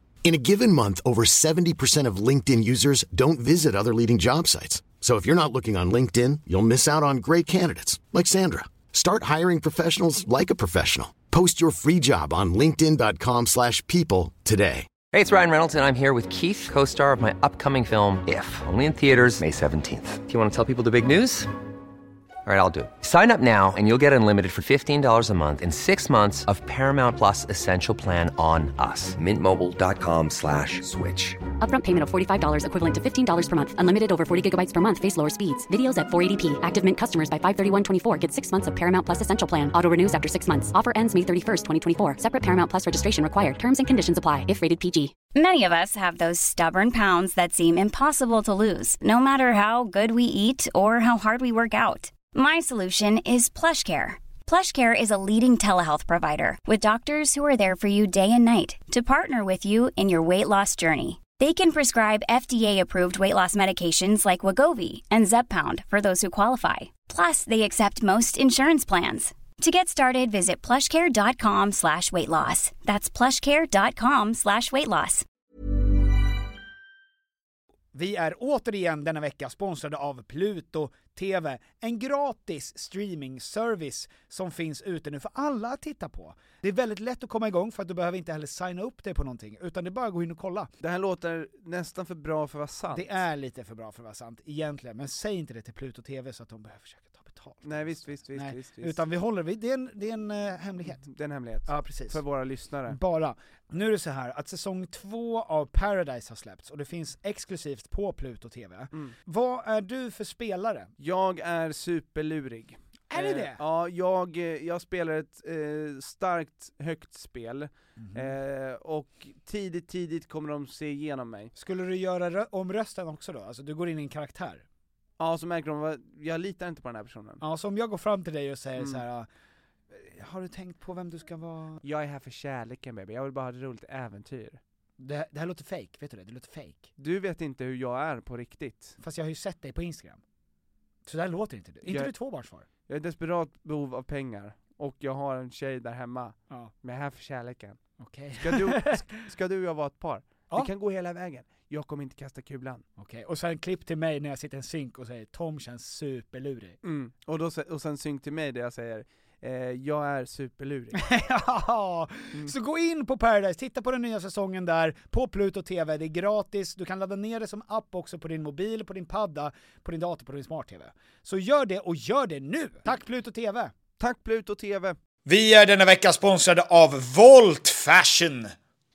In a given month, over 70% of LinkedIn users don't visit other leading job sites. So if you're not looking on LinkedIn, you'll miss out on great candidates like Sandra. Start hiring professionals like a professional. Post your free job on linkedin.com/people slash people today. Hey, it's Ryan Reynolds, and I'm here with Keith, co star of my upcoming film, If, only in theaters, May 17th. Do you want to tell people the big news? All right, I'll do it. Sign up now and you'll get unlimited for $15 a month in six months of Paramount Plus Essential Plan on us. Mintmobile.com slash switch. Upfront payment of $45 equivalent to $15 per month. Unlimited over 40 gigabytes per month. Face lower speeds. Videos at 480p. Active Mint customers by 531.24 get six months of Paramount Plus Essential Plan. Auto renews after six months. Offer ends May 31st, 2024. Separate Paramount Plus registration required. Terms and conditions apply if rated PG. Many of us have those stubborn pounds that seem impossible to lose, no matter how good we eat or how hard we work out. My solution is PlushCare. PlushCare is a leading telehealth provider with doctors who are there for you day and night to partner with you in your weight loss journey. They can prescribe FDA-approved weight loss medications like Wagovi and Zepbound for those who qualify. Plus, they accept most insurance plans. To get started, visit plushcare.com slash weight loss. That's plushcare.com slash weight loss. Vi är återigen denna vecka sponsrade av Pluto TV, en gratis streamingservice som finns ute nu för alla att titta på. Det är väldigt lätt att komma igång för att du behöver inte heller signa upp dig på någonting, utan det är bara att gå in och kolla. Det här låter nästan för bra för att vara sant. Det är lite för bra för att vara sant egentligen, men säg inte det till Pluto TV så att de behöver försöka ta betalt. Nej visst, visst, visst, Nej, visst, visst. utan vi håller, vi, det är en, det är en eh, hemlighet. Det är en hemlighet. Ja, precis. För våra lyssnare. Bara. Nu är det så här att säsong två av Paradise har släppts och det finns exklusivt på Pluto TV. Mm. Vad är du för spelare? Jag är superlurig. Är det Eh, det? Ja, jag, eh, jag spelar ett eh, starkt, högt spel, Mhm. eh, och tidigt, tidigt kommer de se igenom mig. Skulle du göra rö- om rösten också då? Alltså du går in i en karaktär? Ja, så märker de att jag litar inte på den här personen. Ja, så om jag går fram till dig och säger Mm. så här. "Ah, har du tänkt på vem du ska vara? Jag är här för kärleken baby, jag vill bara ha ett roligt äventyr. Det, det här låter fake, vet du det? Det låter fake. Du vet inte hur jag är på riktigt. Fast jag har ju sett dig på Instagram. Så där låter inte du. Är inte Jag- du tvåbarnsfar? Jag är i desperat behov av pengar, och jag har en tjej där hemma, Ja, men jag är här för kärleken. okej. Ska du, sk- ska du och jag vara ett par? Ja. Vi kan gå hela vägen. Jag kommer inte kasta kulan. Okej, och sen klipp till mig när jag sitter i en sink och säger Tom känns superlurig. Mm. Och, då, se- och sen synk till mig där jag säger, eh, jag är superlurig. ja, så gå in på Paradise, titta på den nya säsongen där, på Pluto TV, det är gratis, du kan ladda ner det som app också på din mobil, på din padda, på din dator, på din smart-TV. Så gör det, och gör det nu! Tack Pluto TV! Tack Pluto TV! Vi är denna vecka sponsrade av Volt Fashion.